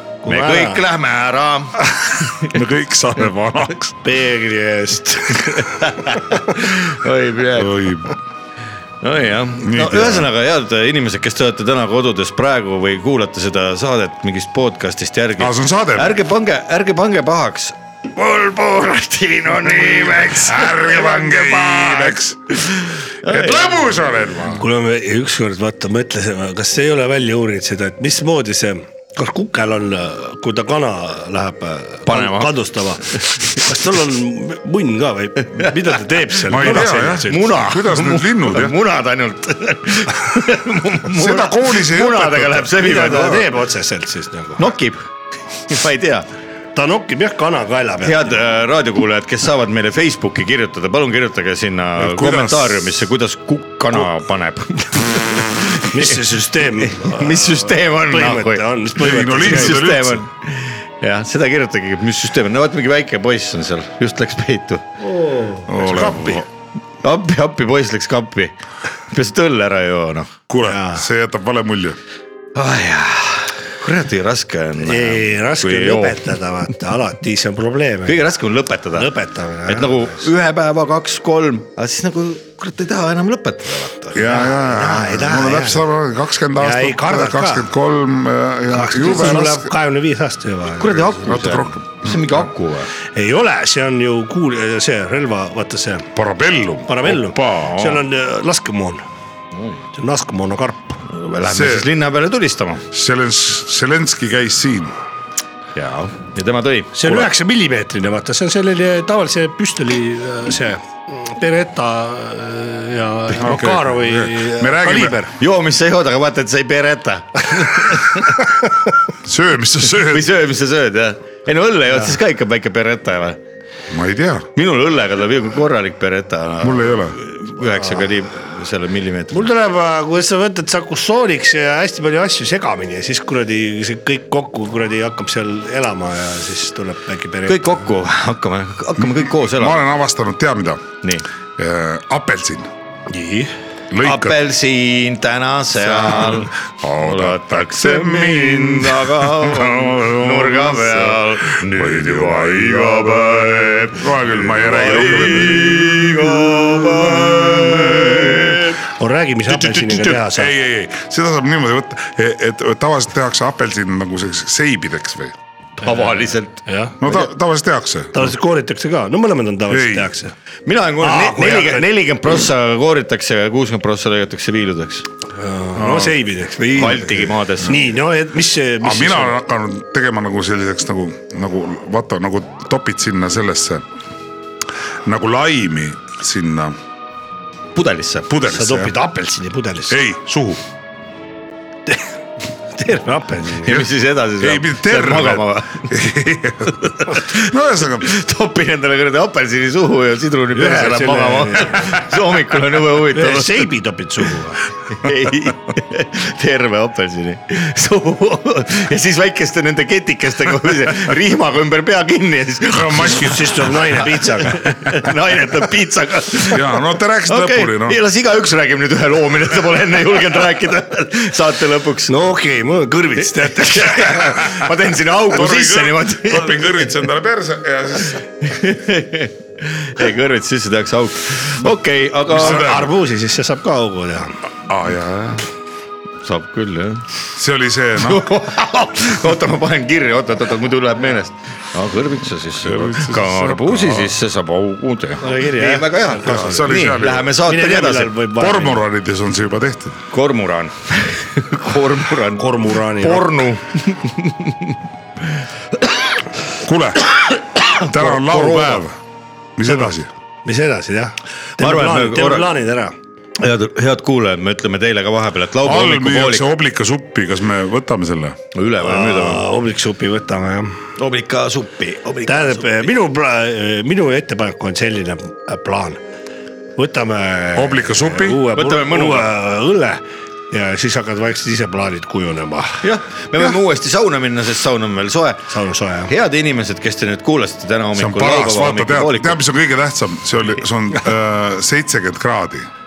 me kõik lähme ära . me kõik saame vanaks . peegli eest . oi , praegu . oi , nojah , no Nüüd ühesõnaga head äh, inimesed , kes te olete täna kodudes praegu või kuulate seda saadet mingist podcast'ist järgi . Aa, see on saade. ärge pange , ärge pange pahaks . mul Buratino nimeks . ärge pange paaneks . et lõbus olen ma . kuule , me ükskord vaata mõtlesime , kas ei ole välja uurinud seda , et mismoodi see , kas kukel on , kui ta kana läheb Panema. kadustama , kas tal on munn ka või mida ta teeb seal ? Ma ei tea, jah. muna . Kuidas need linnud, jah? munad ainult . seda koolis ei munadega läheb mida ta sebima . teeb otseselt siis nagu ? nokib , ma ei tea ta nokib jah kana kaela peale . head äh, raadiokuulajad , kes saavad meile Facebooki kirjutada , palun kirjutage sinna kuidas- kommentaariumisse , kuidas kukk kana paneb . mis see süsteem mis süsteem on põhimõte on , mis Ei no põhimõte lihtsalt- mis Ei, süsteem üldse. on ? jah , seda kirjutage , mis süsteem on , no vot mingi väike poiss on seal , just läks peitu . olen . appi , appi poiss läks kappi , peaks et õlle ära joo noh . kuule , see jätab vale mulje . kuradi raske on . noh, ei , raske on lõpetada , vaata alati see on probleem . kõige raskem on lõpetada . Lõpetamine, et jah. nagu ühe päeva , kaks , kolm , aga siis nagu kurat ei taha enam lõpetada vaata . ja , ja , Jaa, ei ja taha, , mul on jah. täpselt sama , kakskümmend Ja ei karda aastat , ka. kakskümmend kolm ja jube raske . kahekümne viis aasta juba . kuradi aku Natuke see on rohkem. , mis see on mingi aku või ? ei ole , see on ju kuul- , see relva , vaata see Parabellum . parabellum , seal on äh, laskemoon . see on laskemoonakarp . Lähme see... See- siis linna peale tulistama . Zelens- , Zelenski käis siin . ja , ja tema tõi . see on üheksa millimeetrine , vaata , see on selline tavalise püstoli äh, see Beretta äh, ja äh, Makarovi me räägime kaliiber . joo , mis sa jood , aga vaata , et sa ei pereta söö , mis sa või sööd , söö , mis sa sööd jah . ei no õlle jood siis ka ikka väike pereta või ? ma ei tea , minul õllega tuleb ju korralik pereta no, , mul ei ole . üheksa kaliib selle millimeetri . mul tuleb , kui sa võtad sakussooniks ja hästi palju asju segamini ja siis kuradi see kõik kokku kuradi hakkab seal elama ja siis tuleb väike Beretta . kõik kokku hakkame , hakkame kõik koos ma elama . olen avastanud , tead mida ? nii , apelsin , nii . lõikad apelsiin täna seal oodatakse mind , aga nurga peal . nüüd juba iga päev . hea küll , ma ei räägi rohkem . iga päev . on räägi , mis apelsiniga teha ei , saab . ei , ei , seda saab niimoodi võtta , et tavaliselt tehakse apelsin nagu selliseks seibideks või ? tavaliselt . jah , no ta, tavaliselt tehakse . tavaliselt kooritakse ka , no mõlemad on Ei. tavaliselt tehakse . mina olen kuulnud , Aa, nelikümmend , jah. nelikümmend prossa kooritakse ja kuuskümmend prossa lõigatakse viiludeks . no seibideks või . Baltigi maades . nii , no et mis see , aga mis mina olen hakanud tegema nagu selliseks nagu , nagu vaata , nagu topid sinna sellesse nagu laimi sinna pudelisse . sa pudelisse topid apelsini pudelisse , ei , suhu . terve apelsini . ja mis siis edasi ei , mitte terve . no ühesõnaga , topin endale kuradi apelsini suhu ja sidruni Ühe perse läheb selle- magama . hommikul on jube huvitav . seibi topid suhu või ? ei , terve apelsini suhu ja siis väikeste nende ketikestega või see rihmaga ümber pea kinni ja siis maskid , siis tuleb naine piitsaga . naine tuleb piitsaga . ja no te rääkisite okei lõpuni , noh . ja las igaüks räägib nüüd ühe loo , millest ta pole enne julgenud rääkida saate lõpuks . no okei okay, , mul on kõrvits teate . ma teen sinna augu sisse niimoodi . topin kõrvits endale perse ja siis ei kõrvits sisse tehakse auk , okei okay, , aga arbuusi sisse saab ka augu teha . ah, , ja , ja saab küll jah . see oli see noh , oota , ma panen kirja , oota , oota , muidu läheb meelest . kõrvitsa sisse , ka arbuusi sisse saab augu teha . Ole kirja, nii jah. , väga hea . see oli nii , seal ju . läheme saatega edasi . kormoranides on see juba tehtud . kormuran , kormuran , kormuraani . pornu , kuule , täna on laupäev , mis edasi ? mis edasi jah ? Ma teeme arvan, et me plaanid, teeme korra- plaanid ära . head , head kuulajad , me ütleme teile ka vahepeal , et laupäeva all hommikupoolik müüakse , oblikasuppi , kas me võtame selle ? üle või müüdame . oblikssupi võtame jah . oblikasuppi , tähendab , minu , minu ettepanek on selline plaan . võtame . eh, Oblikasupi? Võtame võtame mõnuga. mõnuga . õlle ja siis hakkavad vaikselt ise plaanid kujunema . jah , me võime uuesti sauna minna , sest saun on veel soe . saun on soe jah . head inimesed , kes te nüüd kuulasite täna see on hommikul . paras , vaata tead , tead , mis on kõige tähtsam , see oli , see on äh, seitsekümmend kraadi .